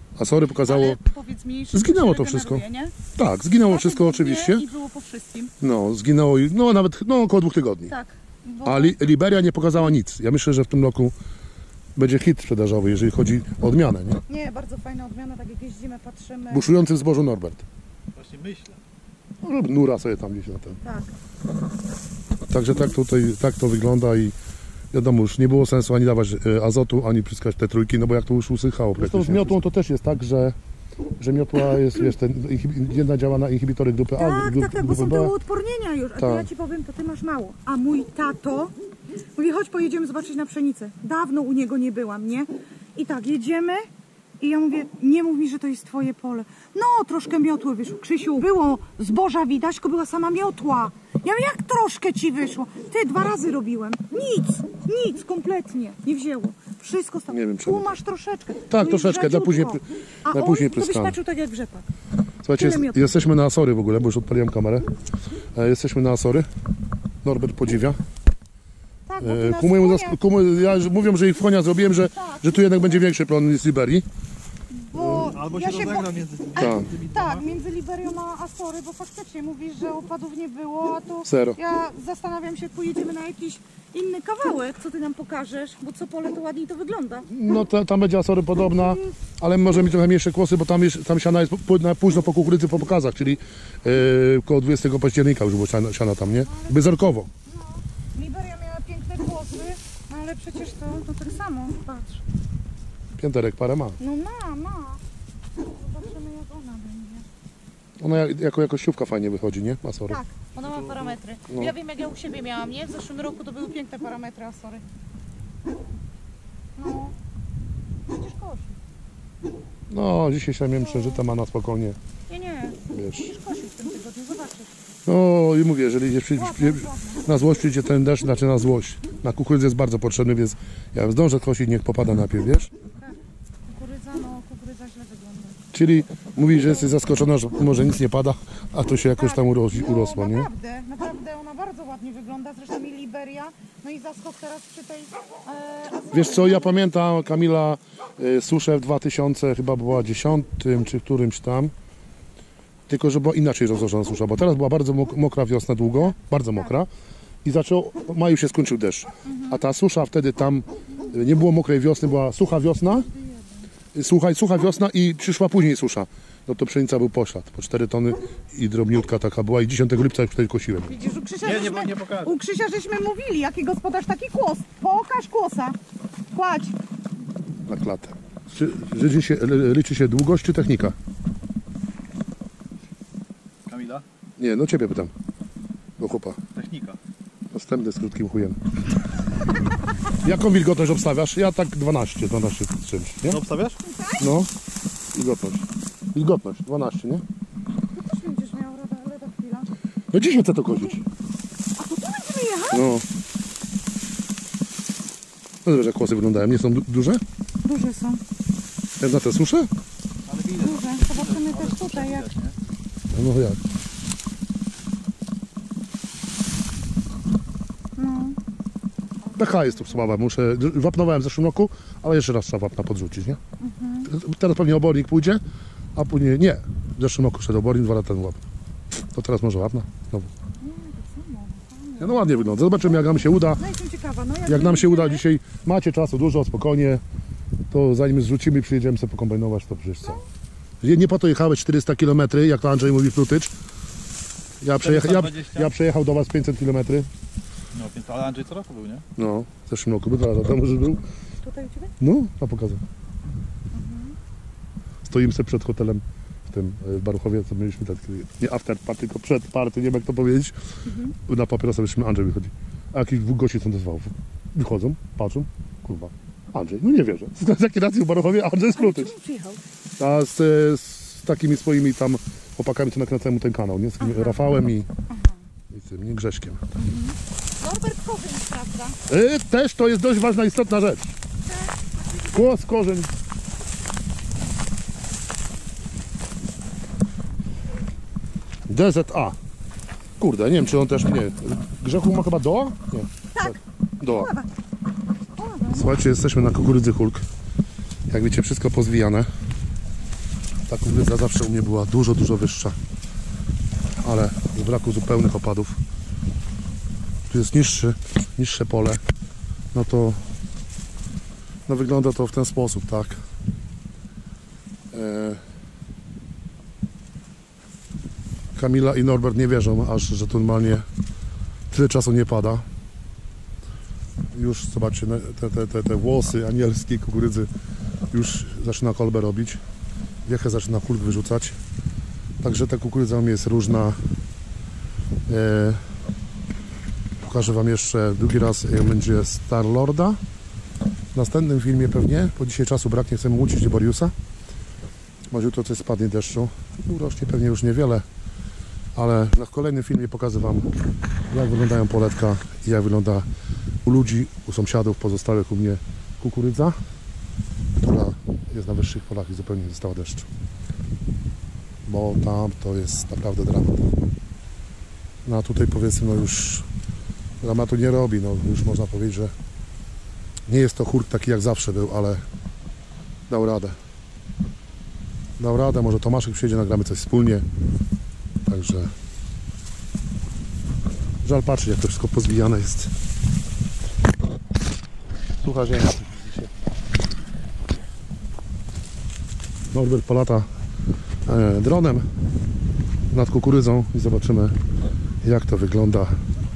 Asory pokazało, Ale powiedz mi, Zginęło to wszystko. Nie? tak, zginęło Potem wszystko oczywiście. I było po wszystkim. No, zginęło, i- no nawet no, około dwóch tygodni. Tak. Bo... A li, Liberia nie pokazała nic. Ja myślę, że w tym roku będzie hit sprzedażowy, jeżeli chodzi o odmianę. Nie? Nie, bardzo fajna odmiana, tak jak jeździmy, patrzymy. Buszujący w zbożu Norbert. Właśnie myślę. No, lub nura sobie tam gdzieś na ten. Tak. Także tak tutaj, tak to wygląda i wiadomo, już nie było sensu ani dawać e, azotu, ani pryskać te trójki, no bo jak to już usychało Zresztą praktycznie. z miotłą to też jest tak, że, że miotła jest, wiesz, ten, jedna działa na inhibitory grupy A, Tak, grup, tak, tak, bo są te B. uodpornienia już. A to Tak. ja ci powiem, to ty masz mało. A mój tato mówi, chodź pojedziemy zobaczyć na pszenicę. Dawno u niego nie byłam, nie? I tak, jedziemy i ja mówię, nie mów mi, że to jest twoje pole. No, troszkę miotły wyszło. Krzysiu, było zboża widać, tylko była sama miotła. Ja jak troszkę ci wyszło? Ty, dwa razy robiłem. Nic, nic, kompletnie. Nie wzięło. Wszystko stało. Nie wiem, czemu. Tu masz troszeczkę. Tak, tu jest troszeczkę, na później- A na on, później to byś patrzył tak jak w rzepak. Słuchajcie, Tyle jest, jesteśmy na Asory w ogóle, bo już odpaliłem kamerę. E, Jesteśmy na Asory. Norbert podziwia. Tak, bo E, nas Ku mojemu, zas- ku, mo- ja, że mówią, że ich w konia zrobiłem, że, że tu jednak będzie większy plon niż z Liberii. Bo Albo ja się rozegra między tymi Tak. tymi Tak, między Liberią a Astory, bo faktycznie mówisz, że opadów nie było, a tu Zero. ja zastanawiam się, jak pojedziemy na jakiś inny kawałek, co ty nam pokażesz, bo co pole to ładniej to wygląda. No ta, tam będzie Asory podobna, ale może mieć trochę mniejsze kłosy, bo tam, jest, tam siana jest po, na, późno po kukurydzy po pokazach, czyli yy, koło 20 października już było siana, siana tam, nie? Bezorkowo. Liberia miała piękne głosy, no ale przecież to, to tak samo, patrz. Pięterek parę ma. No ma, ma. Zobaczymy jak ona będzie. Ona jak- jako jakościówka fajnie wychodzi, nie? Asory. Tak, ona ma parametry. No. Ja wiem jak ja u siebie miałam, nie? W zeszłym roku to były piękne parametry Astory. No, przecież kosi. No, dzisiaj się miałem przeżyte, ma na spokojnie, Nie, nie, wiesz. Musisz kosić w tym tygodniu, zobaczysz. No i mówię, jeżeli gdzieś na złość przyjdzie ten deszcz, znaczy na złość. Na kukurydzę jest bardzo potrzebny, więc ja zdążę kosić, niech popada najpierw, wiesz? No kukurydza źle wygląda. Czyli mówi, że jesteś zaskoczona, że może nic nie pada, a to się jakoś tam urosi, no, urosło, nie? Naprawdę, naprawdę ona bardzo ładnie wygląda, zresztą i Liberia, no i zaskok teraz przy tej e. Wiesz co, ja pamiętam Kamila y, suszę w 2000 chyba była 10 czy którymś tam. Tylko, że była inaczej rozłożona susza, bo teraz była bardzo mok- mokra wiosna długo, bardzo mokra i zaczął, w maju się skończył deszcz. A ta susza wtedy tam, y, nie było mokrej wiosny, była sucha wiosna, słuchaj, sucha wiosna i przyszła później susza. No to pszenica był poślad, po 4 tony i drobniutka taka była i 10 lipca już wtedy kosiłem. Widzisz, u Krzysia, Nie, nie, żeśmy, nie pokażę. u Krzysia żeśmy mówili, jaki gospodarz taki kłos. Pokaż kłosa. Kładź. na klatę. Czy, liczy, się, liczy się długość czy technika? Kamila? Nie, no ciebie pytam. Do chłopa. Technika. Następny z krótkim chujem. Jaką wilgotność obstawiasz? Ja tak 12, 12 z czymś, nie? Co obstawiasz? No. Wilgotność. Wilgotność, 12, nie? Też będziesz miał rada, ale to chwila. No dzisiaj chcę to kosić. A to tu będziemy jechać? No. No zobacz, jak kłosy wyglądają. Nie są du- duże? Duże są, Jak na te susze? Duże. Zobaczymy też tutaj, jak No jak? pH jest tu słaba. Muszę, wapnowałem w zeszłym roku, Ale jeszcze raz trzeba wapna podrzucić, nie? Teraz pewnie obornik pójdzie, a później nie. W zeszłym roku szedł obornik, dwa lata temu wapna. To teraz może wapna znowu. Nie, no ładnie wygląda. Zobaczymy jak nam się uda. No jestem ciekawa, no Jak nam się uda dzisiaj, macie czasu dużo, spokojnie, to zanim zrzucimy i przyjedziemy sobie pokombinować, to przecież co? Nie, nie po to jechałeś 400 km, jak to Andrzej mówi Flutycz. Ja, przejecha, ja, 420? ja przejechał do Was 500 km. Więc, ale Andrzej co roku był, nie? No, w zeszłym roku, by dwa lata temu, że był. Tutaj u Ciebie? No, a pokazał. Stoimy sobie przed hotelem w tym e, w Baruchowie, co mieliśmy taki, nie after party, tylko przed party, nie wiem jak to powiedzieć. Na papierosa wyszliśmy, Andrzej wychodzi. A jakichś dwóch gości są do zwałów. Wychodzą, patrzą, kurwa. Andrzej, no nie wierzę. Z jakiej racji w Baruchowie, a Andrzej przyjechał? A z, e, z takimi swoimi tam chłopakami, co nakręcają mu ten kanał, nie? Z takim Rafałem i, i tym, nie Grześkiem. Norbert Kochyn sprawdza. E, też to jest dość ważna, istotna rzecz. Głos, korzeń. DZA. Kurde, nie wiem czy on też nie. Grzechu ma chyba doła? Nie. Tak. Doła. Słuchajcie, jesteśmy na kukurydzy Hulk. Jak widzicie, wszystko pozwijane. Ta kukurydza zawsze u mnie była dużo, dużo wyższa. Ale z braku zupełnych opadów. Tu jest niższy, niższe pole no to no wygląda to w ten sposób, tak. E... Kamila i Norbert nie wierzą, aż że to normalnie tyle czasu nie pada. Już zobaczcie, no, te, te, te, te włosy anielskie kukurydzy już zaczyna kolbę robić. Wiechę zaczyna kulk wyrzucać. Także ta kukurydza jest różna. E... Pokażę Wam jeszcze drugi raz, jak będzie Star Lorda. W następnym filmie pewnie, bo dzisiaj czasu brak, nie chcemy łucić Boriusa. Może jutro coś spadnie deszczu. Urośnie pewnie już niewiele, ale na kolejnym filmie pokażę Wam, jak wyglądają poletka i jak wygląda u ludzi, u sąsiadów pozostałych u mnie kukurydza, która jest na wyższych polach i zupełnie nie dostała deszczu. Bo tam to jest naprawdę dramat. No a tutaj powiedzmy, no już dramatu nie robi, no już można powiedzieć, że nie jest to hurt taki jak zawsze był, ale dał radę. Dał radę, może Tomaszek przyjedzie, nagramy coś wspólnie. Także żal patrzeć, jak to wszystko pozwijane jest. Sucha ziemia. Norbert polata e, dronem nad kukurydzą i zobaczymy jak to wygląda,